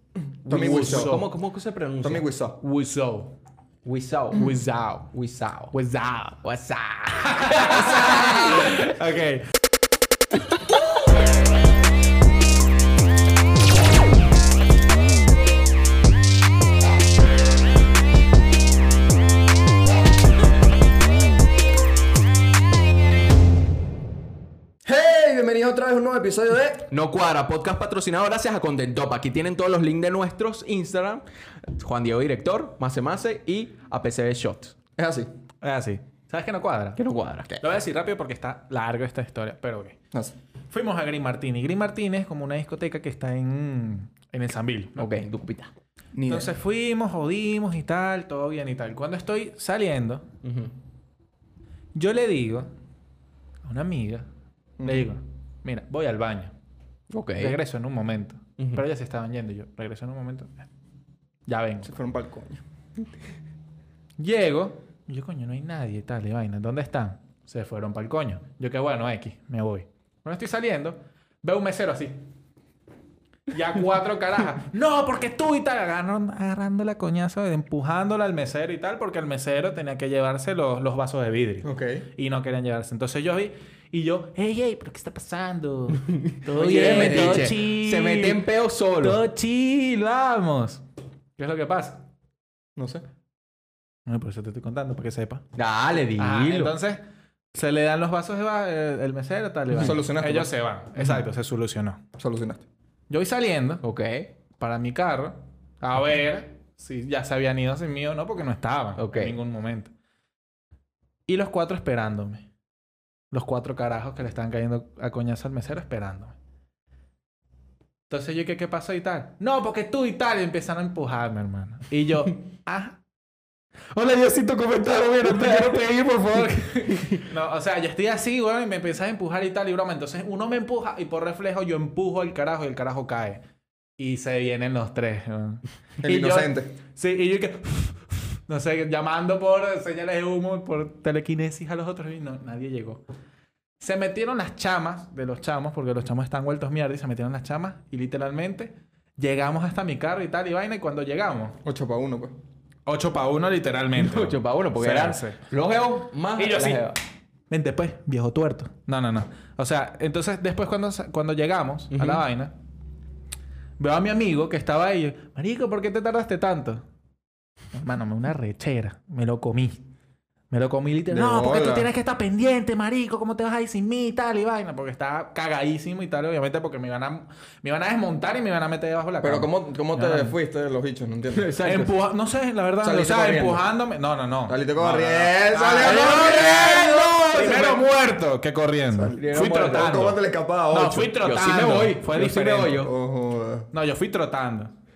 Tommy Wiseau. ¿Cómo, ¿Cómo se pronuncia? Tommy Wiseau. Wizzo. Wiseau. Wizzo. Wiseau. Wizzo. What's up? Ok. ¡Hey! Bienvenidos otra vez a un nuevo episodio de... No cuadra, podcast patrocinado gracias a Content Top. Aquí tienen todos los links de nuestros Instagram. Juan Diego Director, Mase Mase y APCB Shot. Es así. Es Ah, así. ¿Sabes qué no cuadra? Que no cuadra. Lo voy a decir rápido porque está largo esta historia, pero ok. así. Fuimos a Green Martini. Green Martini es como una discoteca que está en, en el Sambil. ¿no? Ok, tu copita. Ni idea. Entonces fuimos, jodimos y tal, todo bien y tal. Cuando estoy saliendo, yo le digo a una amiga, le digo, mira, voy al baño, Ok. regreso en un momento. Ujú. Pero ellas se estaban yendo y yo, regreso en un momento, ya vengo. Se fueron para el coño. Llego, y yo, coño, no hay nadie y tal, y vaina, ¿dónde están? Se fueron para el coño. Yo, qué bueno, X, me voy. Cuando estoy saliendo, veo un mesero así. Ya cuatro carajas. No, porque tú y tal. Agarraron, agarrando la coñazo, empujándola al mesero y tal, porque el mesero tenía que llevarse los, los vasos de vidrio. Ok. Y no querían llevarse. Entonces yo vi y yo, hey, hey, ¿pero qué está pasando? Todo Oye, bien, todo metiche, chill. Se mete en peo solo. Todo chill, vamos. ¿Qué es lo que pasa? No sé. Bueno, por eso te estoy contando, para que sepa. Dale, dilo. Ah, entonces se le dan los vasos de va- el, el mesero, tal. y va. Solucionaste, Ellos pues. se van. Exacto, se solucionó. Solucionaste. Yo voy saliendo Ok. para mi carro a ver si ya se habían ido sin mí o no, porque no estaban Ok. en ningún momento. Y los cuatro esperándome. Los cuatro carajos que le estaban cayendo a coñazo al mesero esperándome. Entonces yo, ¿qué, qué pasó y tal? No, porque tú y tal. Y empiezan a empujarme, hermano. Y yo, ah. Hola, Diosito, comentaron, mira, te quiero pedir, por favor. no, o sea, yo estoy así, weón, y me empiezas a empujar y tal, y broma. Entonces uno me empuja y por reflejo yo empujo al carajo y el carajo cae. Y se vienen los tres, weón. El Y yo- inocente. Sí, y yo que... No sé, llamando por señales de humo, por telequinesis a los otros y no, nadie llegó. Se metieron las chamas de los chamos, porque los chamos están vueltos mierda y se metieron las chamas y literalmente llegamos hasta mi carro y tal y vaina y cuando llegamos... 8 para 1, pues. 8 para 1 literalmente. Ocho para uno, porque eran Será. los geos más... Y yo las sí. geos. Vente pues, viejo tuerto. No, no, no. O sea, entonces después cuando, cuando llegamos a la Ujú. vaina, veo a mi amigo que estaba ahí. yo, Marico, ¿por qué te tardaste tanto? Hermano, me una rechera. Me lo comí. Me lo comí literalmente. De No, porque tú bola. tienes que estar pendiente, marico. ¿Cómo te vas a ir sin mí y tal y vaina? Porque estaba cagadísimo y tal, obviamente, porque me iban a, me iban a desmontar y me iban a meter debajo de la Pero cama. ¿cómo, cómo te Ya. fuiste de los bichos? No entiendo. Empuja- no sé, la verdad. Saliste o sea, corriendo. empujándome. No, no, no. Saliste No, no, no. corriendo, Ah, saliste corriendo. Primero Se me- muerto que corriendo. Fui Bueno, trotando. ¿Cómo te le escapaba? No, Ocho. fui trotando. sí me voy. Fue Yo sí me diferente. voy, yo. Oh, joder. No, yo fui trotando.